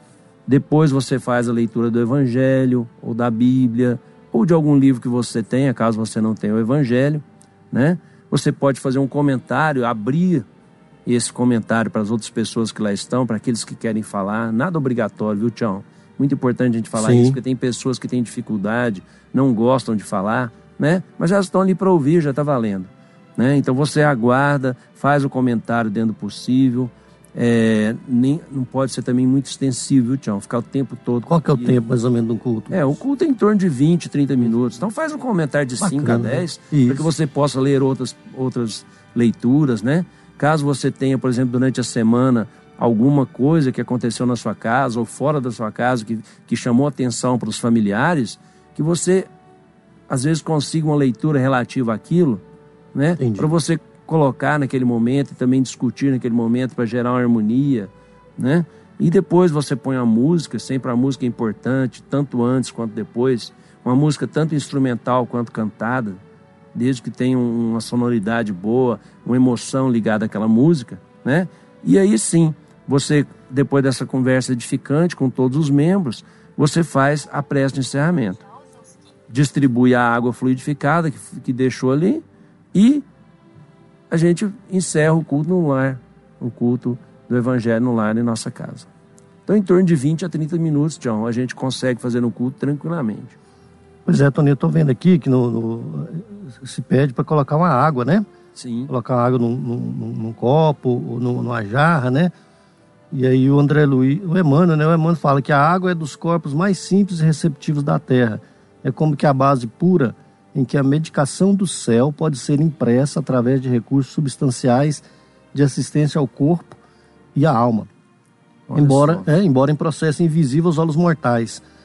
depois você faz a leitura do Evangelho ou da Bíblia ou de algum livro que você tenha, caso você não tenha o Evangelho, né? Você pode fazer um comentário, abrir esse comentário para as outras pessoas que lá estão, para aqueles que querem falar. Nada obrigatório, viu, Tião? Muito importante a gente falar Sim. isso, porque tem pessoas que têm dificuldade, não gostam de falar, né? Mas elas estão ali para ouvir, já está valendo. Né? Então você aguarda, faz o comentário dentro do possível. É, nem, não pode ser também muito extensivo, viu, Tião? Ficar o tempo todo. Qual que é o tempo, mais ou menos, do culto? É, o culto é em torno de 20, 30 minutos. Então faz um comentário de Bacana, 5 a 10, para que você possa ler outras, outras leituras, né? Caso você tenha, por exemplo, durante a semana alguma coisa que aconteceu na sua casa ou fora da sua casa que, que chamou atenção para os familiares, que você às vezes consiga uma leitura relativa àquilo, né? Para você colocar naquele momento e também discutir naquele momento para gerar uma harmonia, né? E depois você põe a música, sempre a música é importante, tanto antes quanto depois, uma música tanto instrumental quanto cantada, desde que tenha uma sonoridade boa, uma emoção ligada àquela música, né? E aí sim, você, depois dessa conversa edificante com todos os membros, você faz a prece de encerramento. Distribui a água fluidificada que, que deixou ali e a gente encerra o culto no lar, o culto do Evangelho no lar em nossa casa. Então, em torno de 20 a 30 minutos, John, a gente consegue fazer no culto tranquilamente. Pois é, Tony, eu estou vendo aqui que no, no se pede para colocar uma água, né? Sim. Colocar água num, num, num copo, ou numa jarra, né? E aí o André Luiz, o Emmanuel, né? O Emmanuel fala que a água é dos corpos mais simples e receptivos da terra. É como que a base pura em que a medicação do céu pode ser impressa através de recursos substanciais de assistência ao corpo e à alma. Olha embora, é, embora em processo invisível aos olhos mortais.